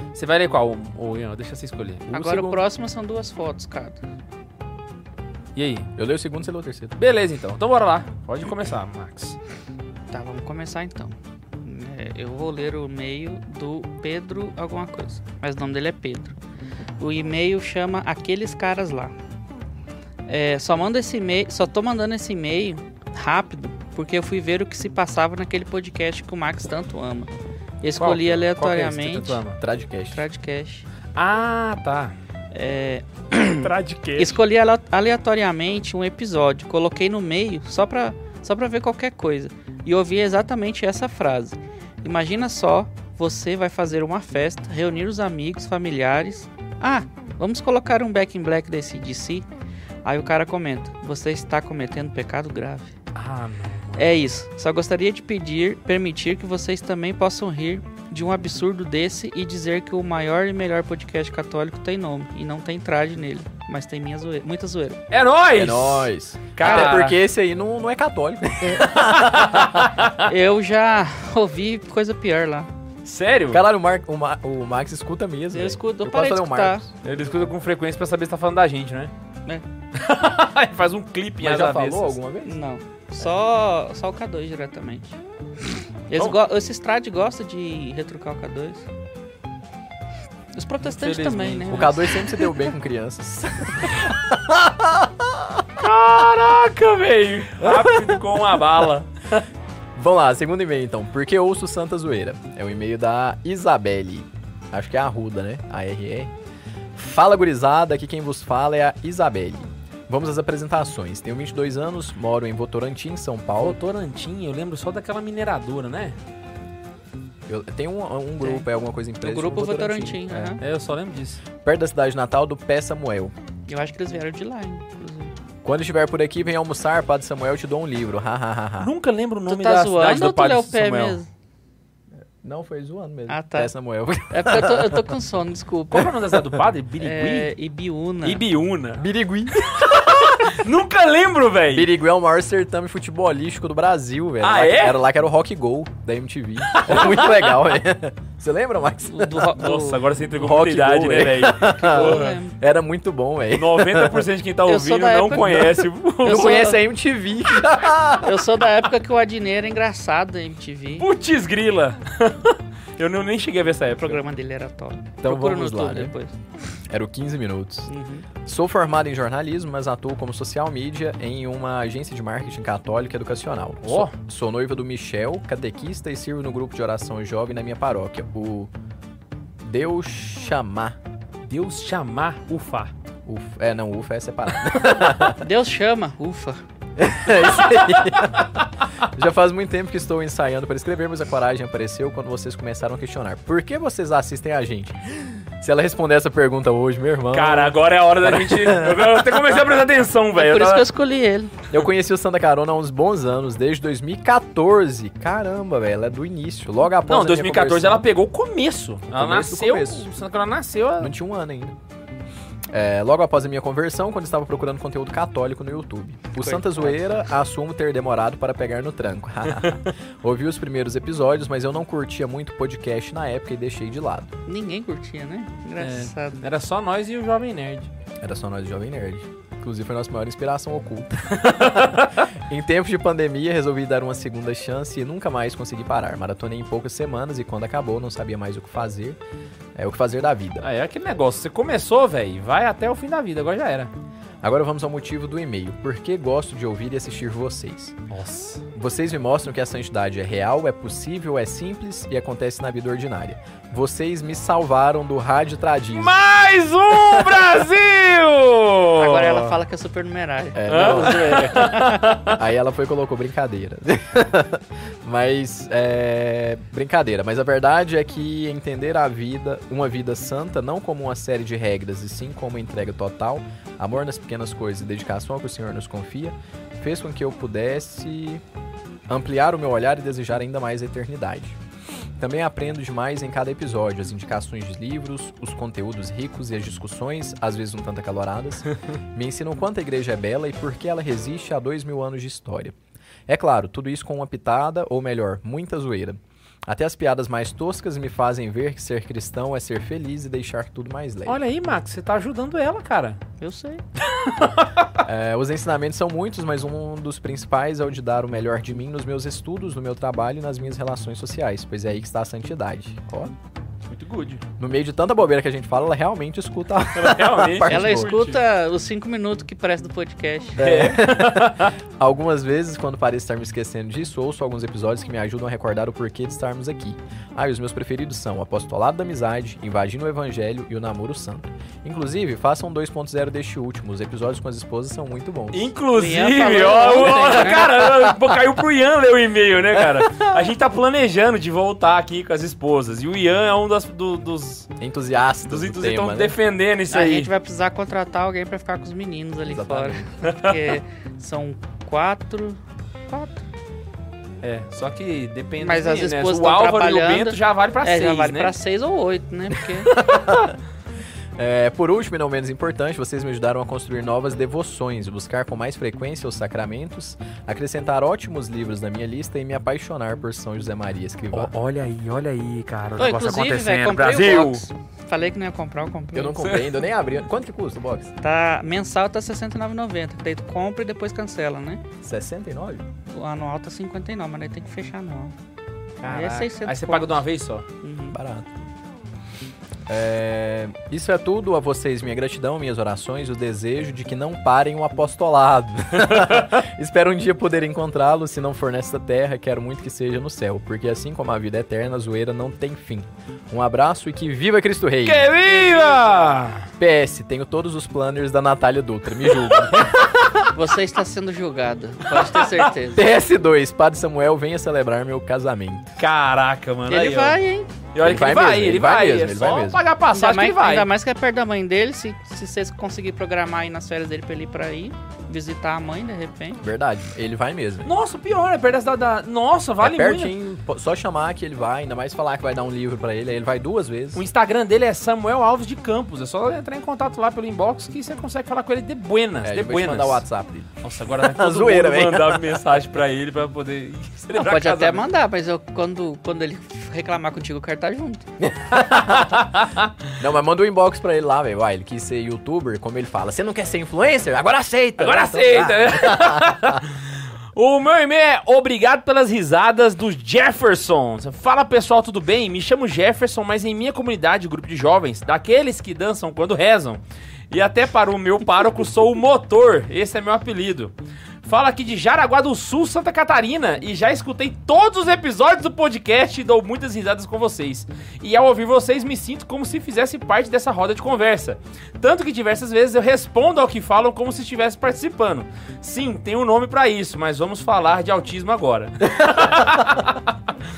Você vai ler qual, ô, ô, Ian? Deixa você escolher. Um agora segundo. o próximo são duas fotos, cara. E aí? Eu leio o segundo, você leu o terceiro. Beleza, então. Então bora lá. Pode começar, Max. Tá, vamos começar então. É, eu vou ler o e-mail do Pedro alguma coisa, mas o nome dele é Pedro. O e-mail chama Aqueles Caras Lá. É, só manda esse e-mail, só tô mandando esse e-mail rápido, porque eu fui ver o que se passava naquele podcast que o Max tanto ama. Eu escolhi aleatoriamente Tradcast. Tradcast. Ah, tá. É. Tradcast. Escolhi ale- aleatoriamente um episódio, coloquei no meio só pra, só pra ver qualquer coisa. E ouvi exatamente essa frase. Imagina só, você vai fazer uma festa, reunir os amigos, familiares. Ah, vamos colocar um back in black desse DC? Aí o cara comenta, você está cometendo pecado grave. Ah, não. É isso. Só gostaria de pedir, permitir que vocês também possam rir de um absurdo desse e dizer que o maior e melhor podcast católico tem nome e não tem traje nele, mas tem minha zoeira, muita zoeira. É nóis! É nóis. Cara, Até porque esse aí não, não é católico. Eu já ouvi coisa pior lá. Sério? Caralho, o, Mar- o Ma- o Max escuta mesmo. Eu velho. escuto, eu posso parei de fazer o escutar. Marcos. Ele escuta com frequência pra saber se tá falando da gente, né? É. Faz um clipe Mas às já avessas. falou alguma vez? Não. Só, só o K2 diretamente. Eles Bom. go- esses trad gostam de retrucar o K2. Os protestantes Infelizmente. também, né? O K2 sempre se deu bem com crianças. Caraca, velho! Rápido com uma bala. Vamos lá, segundo e-mail então. Porque ouço Santa Zoeira. É o e-mail da Isabelle. Acho que é a Arruda, né? A RR. Fala gurizada, aqui quem vos fala é a Isabelle. Vamos às apresentações. Tenho 22 anos, moro em Votorantim, São Paulo. Votorantim, eu lembro só daquela mineradora, né? Eu tenho um, um grupo, é alguma coisa empresa. O grupo chama Votorantim, é. aham. É, eu só lembro disso. Perto da cidade natal do Pé Samuel. Eu acho que eles vieram de lá, inclusive. Quando estiver por aqui, vem almoçar, Padre Samuel, te dou um livro. Ha, ha, ha, ha. Ah. Nunca lembro o Tu nome tá da cidade zoando ou do tu lê Padre o pé Samuel. mesmo? Não, foi zoando mesmo. Ah, tá. Pé Samuel. É porque eu tô, eu tô com sono, Qual desculpa. é o nome da cidade do Padre? Birigui? É, Ibiúna. Ibiúna. Birigui. Nunca lembro, velho. Birigui é o maior certame futebolístico do Brasil, velho. Ah, Lá- é? Era lá que era o Rock Go da MTV. Era muito legal, velho. Você lembra, Max? O do, É. ro- do, Nossa, agora você entregou Rock muita idade, Go, né, velho? eu Porra. lembro. Era muito bom, velho. 90% de quem tá Eu sou ouvindo da não época- conhece. Eu Eu não sou- conheço a MTV. Eu sou da época que o Adnet era engraçado da MTV. Putz, grila. Eu não- nem cheguei a ver essa O época. programa dele era top. Então Procura vamos no lá, YouTube né? depois. Era o 15 minutos. Uhum. Sou formado em jornalismo, mas atuo como social media em uma agência de marketing católica educacional. Ó. Sou, sou noiva do Michel, catequista e sirvo no grupo de oração jovem na minha paróquia, o Deus Chamar. Deus chamar Ufa. Uf- é, não, ufa é separado. Deus chama, ufa. É isso aí. Já faz muito tempo que estou ensaiando para escrever, mas a coragem apareceu quando vocês começaram a questionar. Por que vocês assistem a gente? Se ela responder essa pergunta hoje, meu irmão. Cara, agora é a hora da gente. Eu até comecei a prestar atenção, velho. É Eu Por isso tava- que eu escolhi ele. Eu conheci o Santa Carona há uns bons anos, desde 2014. Caramba, velho, ela é do início. Logo após. a Não, né, minha 2014 ela conversão. pegou o começo. Ela começo do nasceu. começo. Santa Clara nasceu. Não tinha um ano ainda. É, logo após a minha conversão, quando estava procurando conteúdo católico no YouTube. O Santa Zoeira assumo ter demorado para pegar no tranco. Ouvi os primeiros episódios, mas eu não curtia muito podcast na época e deixei de lado. Ninguém curtia, né? Engraçado. Era só nós e o Jovem Nerd. Era só nós, Jovem Nerd. Inclusive, foi a nossa maior inspiração oculta. em tempos de pandemia, resolvi dar uma segunda chance e nunca mais consegui parar. Maratonei em poucas semanas e quando acabou, não sabia mais o que fazer. É o que fazer da vida. Ah, é aquele negócio. Você começou, velho. Vai até o fim da vida. Agora já era. Agora vamos ao motivo do e-mail. Por que gosto de ouvir e assistir vocês? Nossa. Vocês me mostram que a santidade é real, é possível, é simples e acontece na vida ordinária. Vocês me salvaram do rádio tradismo. Mais um Brasil! Agora ela fala que é supernumerário. É, Hã? não, Aí ela foi e colocou brincadeira. mas é brincadeira, mas a verdade é que entender a vida, uma vida santa, não como uma série de regras, e sim como entrega total, amor nas pequenas coisas e dedicação ao que o Senhor nos confia, fez com que eu pudesse ampliar o meu olhar e desejar ainda mais a eternidade. Também aprendo demais em cada episódio, as indicações de livros, os conteúdos ricos e as discussões, às vezes um tanto acaloradas, me ensinam o quanto a igreja é bela e por que ela resiste a dois mil anos de história. É claro, tudo isso com uma pitada, ou melhor, muita zoeira. Até as piadas mais toscas me fazem ver que ser cristão é ser feliz e deixar tudo mais leve. Olha aí, Max. Você tá ajudando ela, cara. Eu sei. É, os ensinamentos são muitos, mas um dos principais é o de dar o melhor de mim nos meus estudos, no meu trabalho e nas minhas relações sociais, pois é aí que está a santidade. Ó, Muito good. no meio de tanta bobeira que a gente fala, ela realmente escuta. a- Ela realmente. Parte Ela boa. escuta os cinco minutos que parece do podcast. É Algumas vezes, quando pareço estar me esquecendo disso, ouço alguns episódios que me ajudam a recordar o porquê de estarmos aqui. Ah, e os meus preferidos são Apostolado da Amizade, Invadindo o Evangelho e o Namoro Santo. Inclusive, façam 2.0 deste último, os episódios com as esposas são muito bons. O Ian Inclusive, falou ó, ontem, ó, né? cara, pô, caiu pro Ian ler o e-mail, né, cara? A gente tá planejando de voltar aqui com as esposas. E o Ian é um das- do- dos, Entusiastas dos do itos que tema, estão né? defendendo isso a aí. gente vai precisar contratar alguém pra ficar com os meninos ali Exatamente. fora. Porque são quatro. Quatro. É, só que depende Mas do as menino, né? esposas O tão Álvaro e o trabalhando. Bento já vale pra é, seis, já vale né? pra seis ou oito, né? Porque É, por último e não menos importante, vocês me ajudaram a construir novas devoções, buscar com mais frequência os sacramentos, acrescentar ótimos livros na minha lista e me apaixonar por São José Maria Escrivá. olha aí, olha aí, cara. Ô, inclusive, velho, comprei o box. Falei que não ia comprar, eu comprei. Eu não comprei ainda, eu nem abri. Quanto que custa o box? Tá, mensal tá R$ 69,90. que Daí tu compra e depois cancela, né? 69? O anual tá 59, mas daí tem que fechar anual. Aí é Caraca. 600 Aí você conto. paga de uma vez só. Uhum. Barato. É, isso é tudo a vocês, minha gratidão, minhas orações, o desejo de que não parem o apostolado. Espero um dia poder encontrá-lo, se não for nesta terra, quero muito que seja no céu, porque assim como a vida é eterna, a zoeira não tem fim. Um abraço e que viva Cristo Rei! Que viva! PS, tenho todos os planners da Natália Dutra, me julguem. Você está sendo julgado, pode ter certeza. PS2, Padre Samuel, venha celebrar meu casamento. Caraca, mano. Ele aí, ó. vai, hein? E olha que ele vai, ele vai, mesmo, ele vai só mesmo. pagar a Ainda passagem que mais, ele vai. ainda mais que é perto da mãe dele, se, se vocês conseguirem programar aí nas férias dele pra ele ir pra aí, visitar a mãe de repente. Verdade, ele vai mesmo. Nossa, pior, é perto da cidade da... Nossa, vale é muito. pertinho, po- só chamar que ele vai, ainda mais falar que vai dar um livro pra ele, aí ele vai duas vezes. O Instagram dele é Samuel Alves de Campos. É só entrar em contato lá pelo inbox que você consegue falar com ele de buenas, É, de ele vai te buenas. mandar o WhatsApp dele. Nossa, agora vai todo Zoeira, mundo velho. mandar mensagem pra ele pra poder Não, celebrar pode até casamento. mandar, mas eu, quando, quando ele reclamar contigo, eu quero estar junto. Não, mas manda um inbox pra ele lá, velho. Vai, ele quis ser youtuber, como ele fala. Você não quer ser influencer? Agora aceita! Agora Então tá. aceita, né? O meu e-mail é obrigado pelas risadas do Jefferson. Fala pessoal, tudo bem? Me chamo Jefferson, mas em minha comunidade, grupo de jovens, daqueles que dançam quando rezam. E até para o meu pároco, sou o motor. Esse é meu apelido. Fala aqui de Jaraguá do Sul, Santa Catarina, e já escutei todos os episódios do podcast e dou muitas risadas com vocês. E ao ouvir vocês, me sinto como se fizesse parte dessa roda de conversa. Tanto que diversas vezes eu respondo ao que falam como se estivesse participando. Sim, tem um nome pra isso, mas vamos falar de autismo agora.